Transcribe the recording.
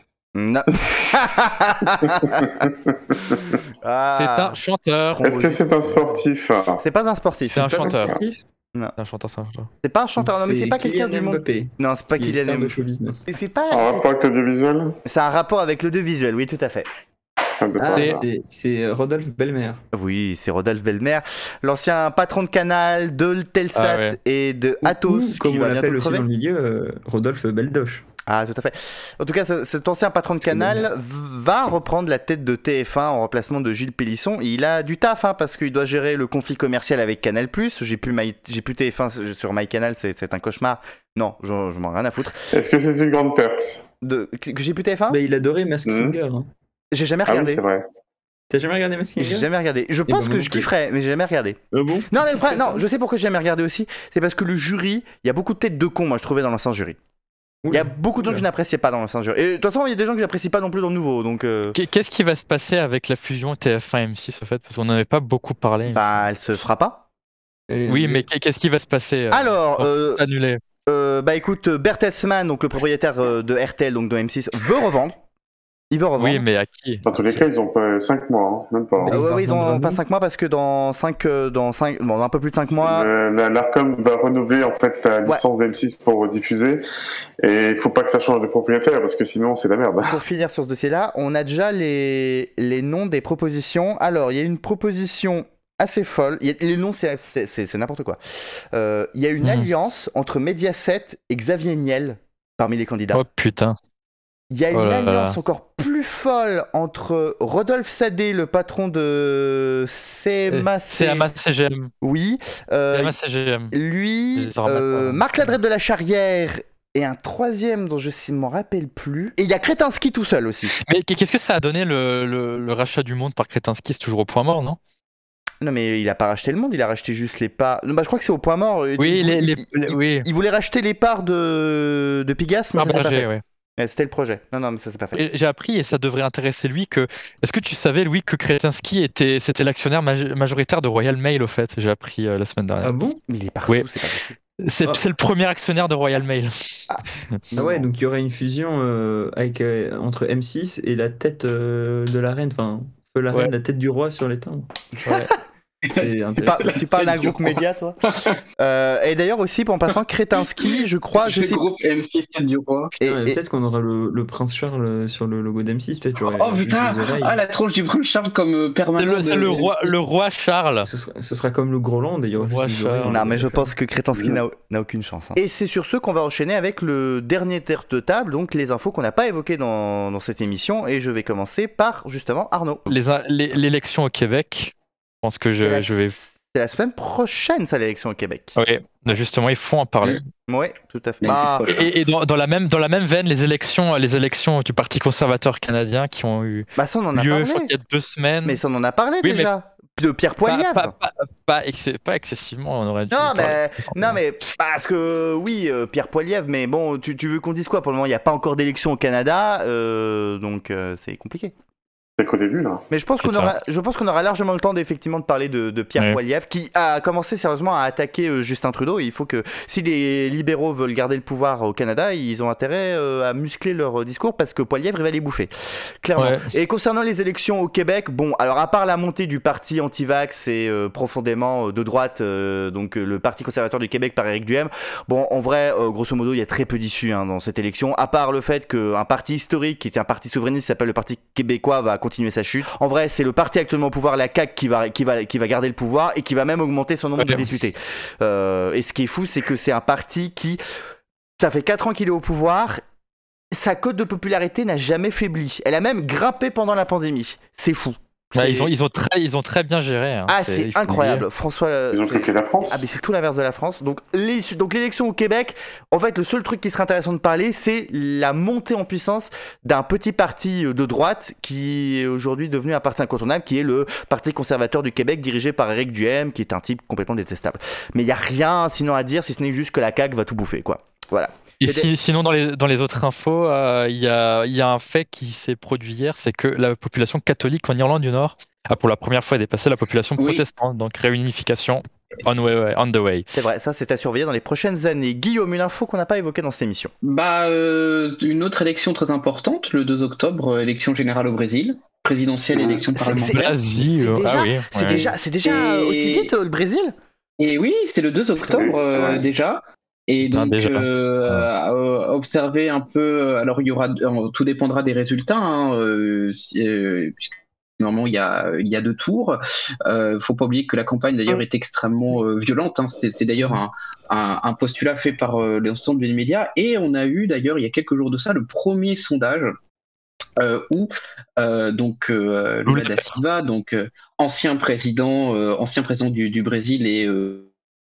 Non. Ah. C'est un chanteur. Est-ce que c'est un sportif hein C'est pas un sportif. C'est un Pas chanteur. sportif, C'est un chanteur, c'est un chanteur. C'est pas un chanteur. Non, mais c'est pas quelqu'un Kylian du monde. Mbappé, Non, c'est pas qui est Kylian star de Mbappé. show business. C'est En pas. Oh. rapport avec l'audiovisuel C'est un rapport avec l'audiovisuel, oui, tout à fait. Ah, de Ah, quoi, Des- ça c'est- c'est euh, Rodolphe Belmer. Oui, c'est Rodolphe Belmer, l'ancien patron de Canal, de Telsat Ah ouais. et de Atos. Ou, qui comme on va bientôt l'appelle aussi crever. dans le milieu, euh, Rodolphe Beldoche. Ah, tout à fait. En tout cas, ce- cet ancien patron de C'est Canal va reprendre la tête de TF1 en remplacement de Gilles Pélisson. Il a du taf, hein, parce qu'il doit gérer le conflit commercial avec Canal+. J'ai plus, My- j'ai plus TF1 sur MyCanal, c'est c'est un cauchemar. Non, je, je m'en ai rien à foutre. Est-ce que c'est une grande Ah, perte De, que que j'ai plus TF1 Bah, il adorait Mask Mhm. Singer. hein. J'ai jamais Ah oui, regardé. c'est vrai. T'as jamais regardé Mask j'ai Singer jamais regardé. Je pense ben, moi que non je plus. kifferais, mais j'ai jamais regardé. Ah bon Non, mais le problème- C'est non, ça. je sais pourquoi j'ai jamais regardé aussi. C'est parce que le jury, il y a beaucoup de têtes de cons, moi, je trouvais dans l'ancien jury. Il y a beaucoup de gens que je n'appréciais pas dans l'ancien jury. Et de toute façon, il y a des gens que j'apprécie pas non plus dans le nouveau. Donc, euh, Qu'est- Qu'est-ce qui va se passer avec la fusion TF1 et M6 au fait Parce qu'on n'en avait pas beaucoup parlé. il me bah, elle se fera pas. Eh, semble. Oui, mais qu'est- qu'est-ce qui va se passer euh, Alors, quand euh, c'est annulé Euh, bah écoute, Bertelsmann, donc le propriétaire euh, de RTL, donc de M6, veut revendre. Il veut revendre. Oui, mais à qui Dans tous les cas, ils ont pas 5 mois, hein, même pas. hein. Ah ouais, ouais, ils ont Revendre pas nous 5 mois parce que dans 5, dans cinq- bon, dans un peu plus de 5 mois, Euh, la- L'ARCOM va renouveler en fait la Ouais. licence d'M6 pour diffuser et il faut pas que ça change de propriétaire parce que sinon c'est la merde. pour finir sur ce dossier-là, on a déjà les, les noms des propositions. Alors, il y a une proposition assez folle. Il y a- les noms, c'est- c'est c'est- c'est n'importe quoi. Euh, il y a une Mhm. alliance entre Mediaset et Xavier Niel parmi les candidats. Oh putain. Il y a une Oh là là. alliance encore plus folle entre Rodolphe Sadé, le patron de CMAC. Euh, C'est CGM. Oui. euh, CMA CGM. lui, Ils en remettent euh, pas. Marc Ladrette de la Charrière et un troisième dont je ne m'en rappelle plus. Et il y a Kretinsky tout seul aussi. Mais qu'est-ce que ça a donné le, le- le rachat du monde par Kretinsky C'est toujours au point mort, non Non, mais il a pas racheté le monde, il a racheté juste les parts. Non, bah, je crois que c'est au point mort. euh, Oui, il, les, les- il- les- il- oui. il voulait racheter les parts de, de Pigas, mais ça, c'est pas Barbager, fait. ouais. Ouais, c'était le projet. Non, non, mais ça, c'est pas fait. Et J'ai appris, et ça devrait intéresser lui, que. Est-ce que tu savais, Louis, que Kretinsky était, c'était l'actionnaire maj- majoritaire de Royal Mail, au fait J'ai appris euh, la semaine dernière. Ah bon Mais il est partout, Oui. c'est pas possible. C'est Ah. c'est le premier actionnaire de Royal Mail. Ah ouais, donc il y aurait une fusion euh, avec, euh, entre M6 et la tête euh, de la reine, enfin, feu la Ouais. reine, la tête du roi sur les timbres. C'est Tu, intéressant. par- tu parles d'un C'est dur. groupe média, toi Euh, Et d'ailleurs, aussi, en passant, Kretinsky, je crois, Ah, je le sais. groupe M6 du roi. Et, Ouais, et- Peut-être qu'on aura le, le prince Charles euh, sur le logo d'M6, peut-être. j'aurais Oh plus putain les oreilles. Ah la tronche du prince Charles comme euh, C'est permanent. le, c'est de- le roi, le roi Charles. ce, sera, ce sera comme le Groland et il y aura Ouais, juste les Charles. oreilles. Non, mais je pense que Kretinsky n'a n'a aucune chance. hein. Et c'est sur ce qu'on va enchaîner avec le dernier terre de table, donc les infos qu'on n'a pas évoquées dans, dans cette émission. Et je vais commencer par justement Arnaud. Les in- les- L'élection au Québec. Je pense que C'est je, la- je vais. C'est la semaine prochaine, ça, l'élection au Québec. Ouais, justement, il faut en parler. Ouais, tout à fait. Mais Ah, c'est proche. Et, et dans, dans la même, dans la même veine, les élections, les élections du Parti conservateur canadien qui ont eu bah ça, on en a lieu, je crois parlé. qu'il y a deux semaines. Mais ça, on en a parlé Oui, mais- déjà. De Pierre Poilievre. Pas, pas- pas- pas exce- pas excessivement, on aurait dû. Non, en parler. mais, non, mais parce que oui, euh, Pierre Poilievre, mais bon, tu, tu veux qu'on dise quoi Pour le moment, il n'y a pas encore d'élection au Canada, euh, donc euh, c'est compliqué. C'est qu'au début là. Mais je pense qu'on C'est ça. aura, je pense qu'on aura largement le temps d'effectivement de parler de, de Pierre Ouais. Poilievre, qui a commencé sérieusement à attaquer euh, Justin Trudeau. Et il faut que si les libéraux veulent garder le pouvoir au Canada, ils ont intérêt euh, à muscler leur euh, discours parce que Poilievre il va les bouffer, clairement. Ouais. Et concernant les élections au Québec, bon, alors à part la montée du parti anti-vax et euh, profondément euh, de droite, euh, donc euh, le Parti conservateur du Québec par Éric Duhem, bon, en vrai, euh, grosso modo, il y a très peu d'issues hein, dans cette élection, à part le fait qu'un parti historique, qui était un parti souverainiste, qui s'appelle le Parti québécois, va continuer sa chute. En vrai, c'est le parti actuellement au pouvoir, la CAQ, qui va, qui va, qui va garder le pouvoir et qui va même augmenter son nombre de Ouais. députés. Euh, et ce qui est fou, c'est que c'est un parti qui, ça fait 4 ans qu'il est au pouvoir sa cote de popularité n'a jamais faibli. Elle a même grimpé pendant la pandémie. C'est fou. Ouais, C'est- Bah, ils, ont, ils, ont très, ils ont très bien géré. hein. ah, il c'est faut le incroyable. dire. François. euh, Ils ont c'est- bloqué la France. Ah, mais c'est tout l'inverse de la France. Donc, les- donc l'élection au Québec, en fait, le seul truc qui serait intéressant de parler, c'est la montée en puissance d'un petit parti euh, de droite qui est aujourd'hui devenu un parti incontournable, qui est le Parti conservateur du Québec, dirigé par Éric Duhem, qui est un type complètement détestable. Mais il n'y a rien sinon à dire, si ce n'est juste que la CAQ va tout bouffer, quoi. Voilà. Et c'est si- sinon, dans les, dans les autres infos, euh, il y, a, il y a un fait qui s'est produit hier c'est que la population catholique en Irlande du Nord a pour la première fois dépassé la population Oui. protestante. Donc, réunification on, way- on the way. C'est vrai, ça c'est à surveiller dans les prochaines années. Guillaume, une info qu'on n'a pas évoquée dans cette émission. Bah, euh, une autre élection très importante, le 2 octobre, euh, élection générale au Brésil, présidentielle, Ah, élection c'est- parlementaire. c'est- Brésil, c'est euh, déjà- ah oui. C'est ouais. déjà, c'est déjà Et- euh, aussi vite euh, le Brésil Et oui, c'est le 2 octobre Oui, c'est vrai. euh, déjà. Et Putain, donc, déjà. euh, euh, observer un peu. Alors, il y aura, euh, tout dépendra des résultats, hein, euh, si- euh, puisque normalement, il y a, il y a deux tours. Euh, faut pas oublier que la campagne, d'ailleurs, est extrêmement euh, violente. hein. C'est c'est d'ailleurs un, un- un postulat fait par euh, l'ensemble des médias. Et on a eu, d'ailleurs, il y a quelques jours de ça, le premier sondage euh, où euh, donc euh, Lula da Silva, donc euh, ancien président, euh, ancien président du, du Brésil et euh,